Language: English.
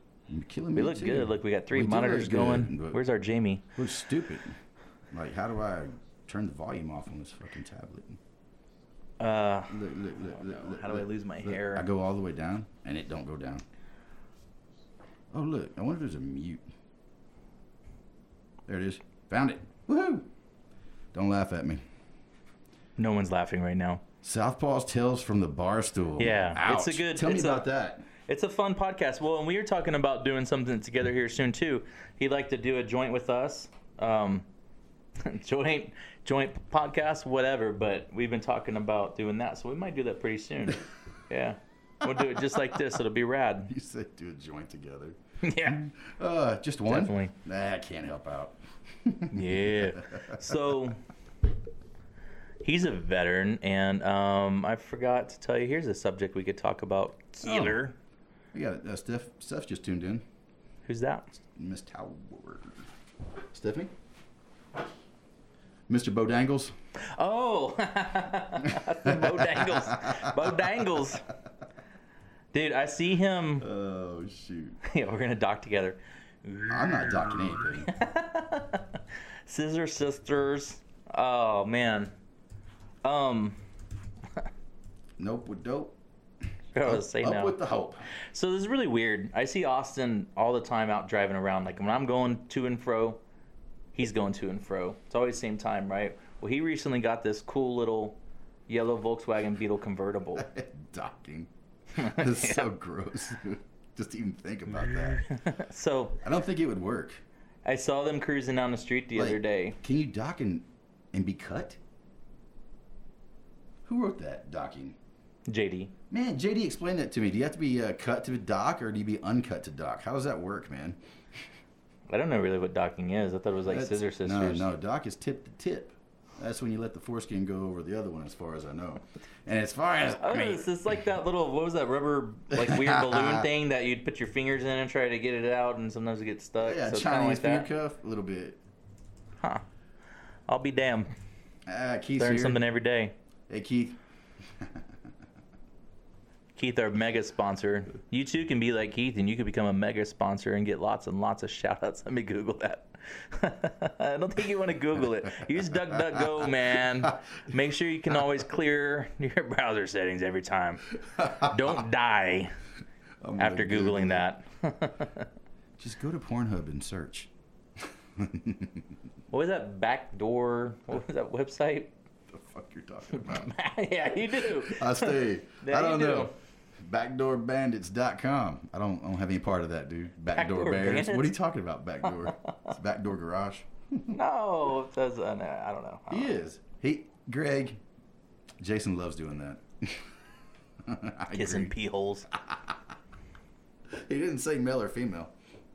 You're killing We me. look too. good. Look, we got three We do look monitors good, going. but- Where's our Jamie? Looks stupid. Like, how do I turn the volume off on this fucking tablet? Uh, Look, look, look, look, look, How do I lose my look. hair? I go all the way down, and it don't go down. Oh look! I wonder if there's a mute. There it is. Found it. Woohoo! Don't laugh at me. no one's laughing right now. Southpaw's tales from the bar stool. Yeah, it's a Ouch. good- Tell me it's a- about that. It's a fun podcast. Well, and we were talking about doing something together here soon too. He'd like to do a joint with us, um, joint joint podcast, whatever. But we've been talking about doing that, so we might do that pretty soon. yeah, we'll do it just like this. It'll be rad. You said do a joint together. yeah. Uh, just one. Definitely. Nah, I can't help out. Yeah. So he's a veteran, and um, I forgot to tell you. Here's a subject we could talk about. Oh. Keeler. We got it. Uh, Steph. Steph just tuned in. Who's that? Miss Tower. Stephanie. Mr. Bodangles. Oh, Bo Dangles. Bo Dangles. Dude, I see him. Oh shoot! Yeah, we're going to dock together. I'm not docking anything. Scissor Sisters. Oh, man. Um, Nope with dope. I was gonna say Up now. with the hope. So this is really weird. I see Austin all the time out driving around. Like when I'm going to and fro, he's going to and fro. It's always same time, right? Well, he recently got this cool little yellow Volkswagen Beetle convertible. Docking. That's so gross. Just even think about that. so I don't think it would work. I saw them cruising down the street the Like, other day. Can you dock and, and be cut? Who wrote that docking? JD. Man, JD explained that to me. Do you have to be uh, cut to dock or do you be uncut to dock? How does that work, man? I don't know really what docking is. I thought it was like That's- scissor sisters. No, no, dock is tip to tip. That's when you let the foreskin go over the other one, as far as I know. And as far as Oh, I mean, it's, it's like that little what was that rubber like weird balloon thing that you'd put your fingers in and try to get it out, and sometimes it gets stuck. Oh, yeah, so it's kinda Chinese like finger that. cuff a little bit. Huh. I'll be damned. Ah, Keith Learn here. something every day. Hey, Keith. Keith, our mega sponsor. You too can be like Keith and you could become a mega sponsor and get lots and lots of shout outs. Let me Google that. I don't think you want to Google it. Use DuckDuckGo, man. Make sure you can always clear your browser settings every time. Don't die I'm after gonna Google Googling it. that. Oh, Just go to Pornhub and search. what was that backdoor? What was that website? The fuck you're talking about? yeah, you do. I stay. Yeah, I don't you do. know. Backdoorbandits.com. I don't. I don't have any part of that, dude. Backdoor, Backdoor bears. bandits? What are you talking about? Backdoor. it's backdoor garage. No, it doesn't. I don't know. I He don't know. is. He, Greg, Jason loves doing that. I Kissing agree. pee holes. He didn't say male or female.